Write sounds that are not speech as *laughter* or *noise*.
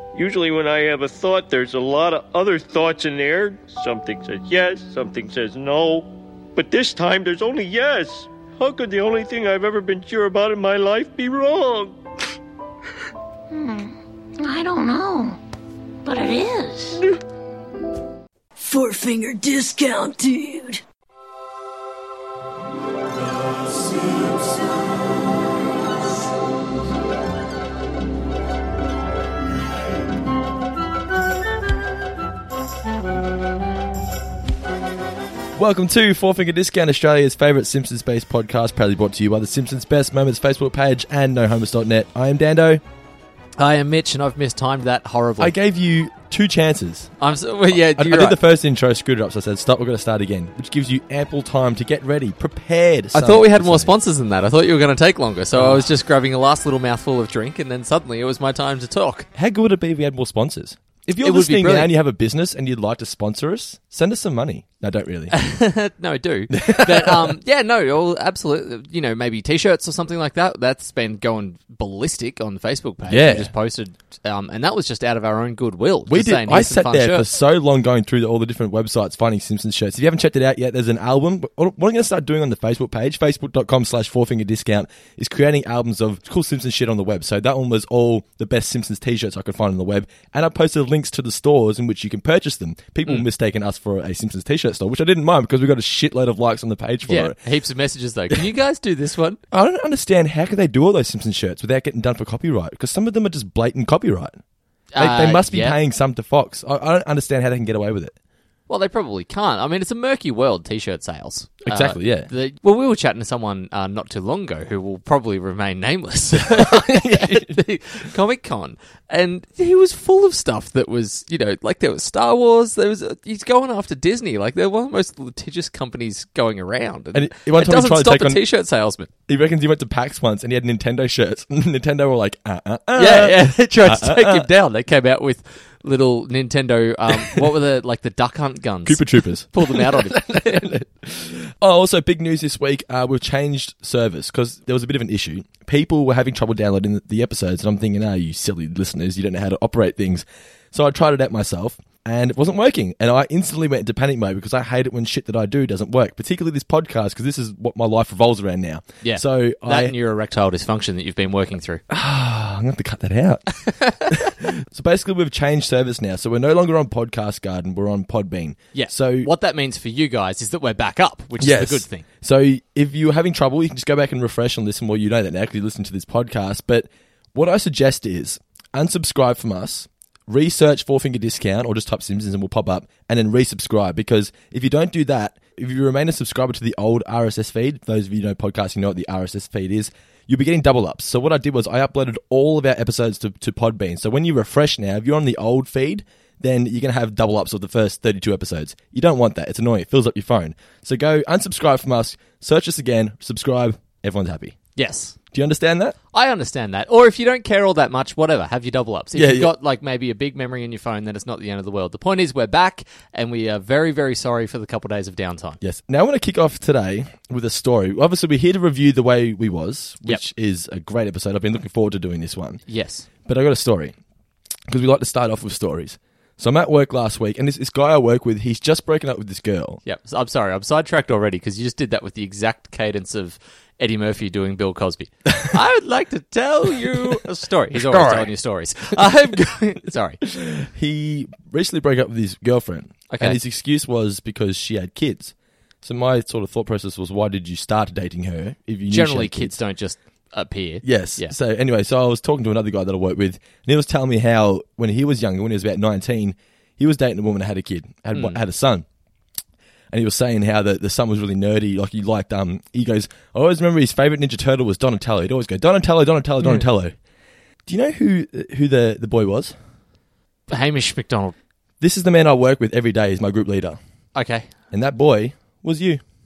Usually, when I have a thought, there's a lot of other thoughts in there. Something says yes, something says no. But this time, there's only yes. How could the only thing I've ever been sure about in my life be wrong? I don't know, but it is. Four finger discount, dude. Welcome to Four Finger Discount, Australia's favourite Simpsons based podcast, proudly brought to you by the Simpsons Best Moments Facebook page and nohomers.net. I am Dando. I am Mitch, and I've mistimed that horribly. I gave you two chances. I'm so, well, yeah, I, I you're did right. the first intro, screwed it up, so I said, stop, we're going to start again, which gives you ample time to get ready, prepared. I some thought we had would more say. sponsors than that. I thought you were going to take longer, so I was just grabbing a last little mouthful of drink, and then suddenly it was my time to talk. How good would it be if we had more sponsors? If you're It would be listening now brilliant. and you have a business and you'd like to sponsor us, send us some money. No, don't really. Uh, no, I *laughs* do. But um, yeah, no, all, absolutely. You know, maybe t-shirts or something like that. That's been going ballistic on the Facebook page. Yeah. we just posted, um, and that was just out of our own goodwill. We just did. saying, I "Here's some sat fun there for shirts." so long going through all the different websites finding Simpsons shirts. If you haven't checked it out yet, there's an album. But What I'm going to start doing on the Facebook page, facebook.com slash fourfinger discount, is creating albums of cool Simpsons shit on the web. So that one was all the best Simpsons t shirts I could find on the web. And I posted links to the stores in which you can purchase them. People Mm. mistaken us for a Simpsons t shirt store, which I didn't mind because we got a shitload of likes on the page for yeah, it. heaps of messages though. Can you guys do this one? I don't understand how could they do all those Simpsons shirts without getting done for copyright because some of them are just blatant copyright. They, Uh, they must be yeah. paying some to Fox. I, I don't understand how they can get away with it. Well, they probably can't. I mean, it's a murky world, t-shirt sales. Exactly, Uh, yeah. the- well, we were chatting to someone uh, not too long ago who will probably remain *laughs* nameless *laughs* Comic Con, and he was full of stuff that was, you know, like there was Star Wars. There was uh, he's going after Disney. Like they're one of the most litigious companies going around, and, And he- one it time he doesn't tried to stop take a on- t-shirt salesman. He reckons he went to PAX once and he had Nintendo shirts. *laughs* Nintendo were like, uh, uh, uh. yeah, yeah. They tried to take him down. They came out with little Nintendo. Um, what were the like the Duck Hunt guns? Koopa *laughs* Troopers. Pull them out on *laughs* him. oh, also, big news this week. Uh, we've changed service because there was a bit of an issue. People were having trouble downloading the, the episodes, and I'm thinking, oh, you silly listeners, you don't know how to operate things. So I tried it out myself, and it wasn't working. And I instantly went into panic mode because I hate it when shit that I do doesn't work, particularly this podcast, because this is what my life revolves around now. Yeah. So that I, Uh, and your erectile dysfunction that you've been working through. I'm going to have to cut that out. *laughs* so basically, we've changed service now. So we're no longer on Podcast Garden. We're on Podbean. Yeah. So what that means for you guys is that we're back up, which Yes. is the good thing. So if you're having trouble, you can just go back and refresh and listen. Well, you know that now because you listen to this podcast. But what I suggest is unsubscribe from us, research Four Finger Discount, or just type Simpsons and we'll pop up, and then resubscribe. Because if you don't do that, if you remain a subscriber to the old RSS feed, for those of you who know podcasting know what the RSS feed is, you'll be getting double ups. So what I did was I uploaded all of our episodes to, to Podbean. So when you refresh now, if you're on the old feed, then you're going to have double ups of the first 32 episodes. You don't want that. It's annoying. It fills up your phone. So go unsubscribe from us, search us again, subscribe. Everyone's happy. Yes. Do you understand that? I understand that. Or if you don't care all that much, whatever, have your double ups. If Yeah, you've yeah. got like maybe a big memory in your phone, then it's not the end of the world. The point is we're back and we are very, very sorry for the couple days of downtime. Yes. Now I want to kick off today with a story. Obviously, we're here to review The Way We Was, Yep. which is a great episode. I've been looking forward to doing this one. Yes. But I got a story because we like to start off with stories. So I'm at work last week, and this, this guy I work with, he's just broken up with this girl. Yep. So I'm sorry, I'm sidetracked already because you just did that with the exact cadence of Eddie Murphy doing *laughs* Bill Cosby. I would like to tell you a story. He's always Story. telling you stories. I'm *laughs* going. Sorry. He recently broke up with his girlfriend. Okay. And his excuse was because she had kids. So my sort of thought process was, why did you start dating her if you knew she had Generally, kids don't just appear. Yes. Yeah. So anyway, so I was talking to another guy that I work with, and he was telling me how when he was younger, when he was about nineteen, he was dating a woman that had a kid, had Hmm. had a son, and he was saying how the, the son was really nerdy, like he liked um. He goes, I always remember his favorite Ninja Turtle was Donatello. He'd always go Donatello, Donatello, Hmm. Donatello. Do you know who who the the boy was? Hamish McDonald. This is the man I work with every day. He's my group leader, Okay. and that boy was you.